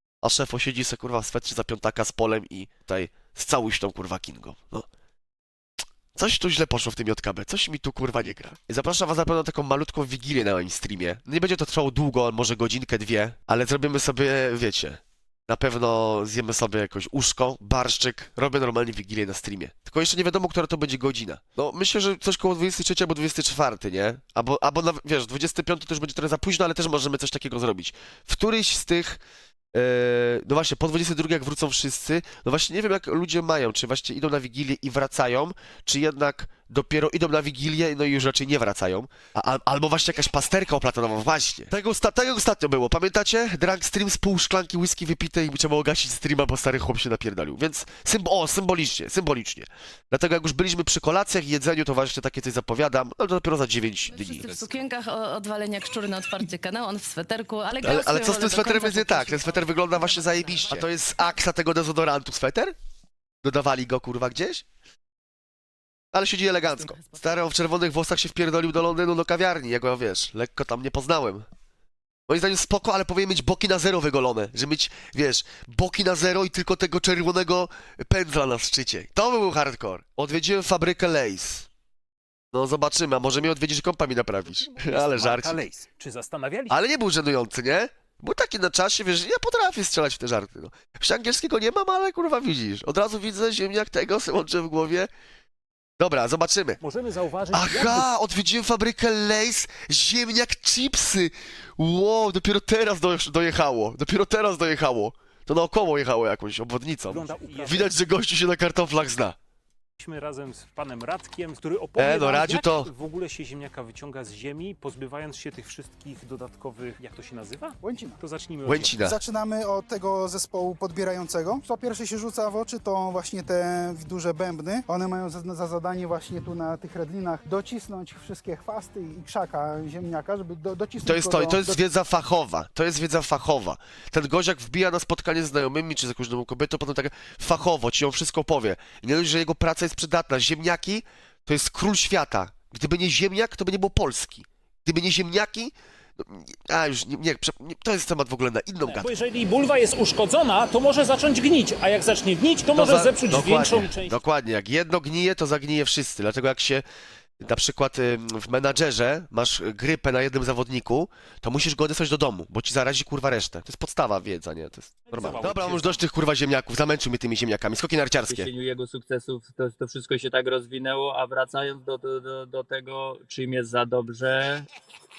a szefo siedzi se, kurwa, w swetrze za piątaka z polem i tutaj z całością, kurwa, Kingo. No. Coś tu źle poszło w tym JKB, coś mi tu kurwa nie gra. Zapraszam was na pewno na taką malutką wigilię na moim streamie. Nie będzie to trwało długo, może godzinkę, dwie, ale zrobimy sobie, wiecie, na pewno zjemy sobie jakoś uszko, barszczyk, robię normalnie wigilię na streamie. Tylko jeszcze nie wiadomo, która to będzie godzina. No, myślę, że coś koło 23 albo 24, nie? Albo, albo na, wiesz, 25 to już będzie trochę za późno, ale też możemy coś takiego zrobić. W któryś z tych no właśnie, po 22 jak wrócą wszyscy, no właśnie nie wiem jak ludzie mają, czy właśnie idą na Wigilię i wracają, czy jednak dopiero idą na Wigilię, no i już raczej nie wracają. A, al- albo właśnie jakaś pasterka oplatonowa, właśnie. Tego, osta- tego ostatnio było, pamiętacie? Drunk stream z pół szklanki whisky wypite i trzeba ogasić streama, bo stary chłop się napierdalił. Więc, symb- o, symbolicznie, symbolicznie. Dlatego jak już byliśmy przy kolacjach i jedzeniu, to właśnie takie coś zapowiadam, no to dopiero za 9 dni. Wszyscy w sukienkach o, jak szczury na otwarcie kanału, on w sweterku, ale grał Ale, ale swoją co z rolę tym do sweterem końca, jest nie tak? Ten sweter wygląda właśnie zajebiście. A to jest aksa tego dezodorantu sweter? Dodawali go kurwa gdzieś? Ale siedzi elegancko. Stary on w czerwonych włosach się wpierdolił do Londynu do kawiarni, ja go wiesz, lekko tam nie poznałem. Moim zdaniem spoko, ale powinien mieć boki na zero wygolone. Że mieć, wiesz, boki na zero i tylko tego czerwonego pędzla na szczycie. To by był hardcore. Odwiedziłem fabrykę Lace. No zobaczymy, a może mnie odwiedzisz i kompa mi naprawisz. Ale żarci. Lace. Czy zastanawialiście Ale nie był żenujący, nie? Był taki na czasie, wiesz, ja potrafię strzelać w te żarty, no. Jeszcze angielskiego nie mam, ale kurwa widzisz. Od razu widzę ziemniak tego, sobie łączę w głowie. Dobra, zobaczymy. Możemy zauważyć, jakby Aha, odwiedziłem fabrykę Lace, ziemniak chipsy. Wow, dopiero teraz do, dojechało, dopiero teraz dojechało. To naokoło jechało jakąś obwodnicą. wygląda. Widać, że gościu się na kartoflach zna. Byliśmy razem z panem Radkiem, który opowie E, no, nam, Radziu jak to- w ogóle się ziemniaka wyciąga z ziemi, pozbywając się tych wszystkich dodatkowych, jak to się nazywa? Łęcina. To zacznijmy od Łęcina. Zaczynamy od tego zespołu podbierającego. Co pierwsze się rzuca w oczy, to właśnie te duże bębny. One mają za, za zadanie właśnie tu na tych redlinach docisnąć wszystkie chwasty i krzaka ziemniaka, żeby do, docisnąć To jest go to, do, i to jest do, wiedza fachowa. To jest wiedza fachowa. Ten goziak wbija na spotkanie z znajomymi, czy z jakąś nową kobietą, potem tak fachowo ci on wszystko powie. I nie dość, że jego praca jest przydatna. Ziemniaki to jest król świata. Gdyby nie ziemniak, to by nie było Polski. Gdyby nie ziemniaki, no, a już nie, nie, to jest temat w ogóle na inną Bo gadkę. jeżeli bulwa jest uszkodzona, to może zacząć gnić, a jak zacznie gnić, to, To może za- zepsuć dokładnie, większą część. Dokładnie, jak jedno gnije, to zagnije wszyscy. Dlatego jak się na przykład w menadżerze masz grypę na jednym zawodniku, to musisz go odesłać do domu, bo ci zarazi kurwa resztę. To jest podstawa wiedza, nie? To jest normalne. Dobra, mam już dość tych kurwa ziemniaków, zamęczył mnie tymi ziemniakami. Skoki narciarskie. cieniu jego sukcesów to, to wszystko się tak rozwinęło, a wracając do, do, do, do tego, czym jest za dobrze,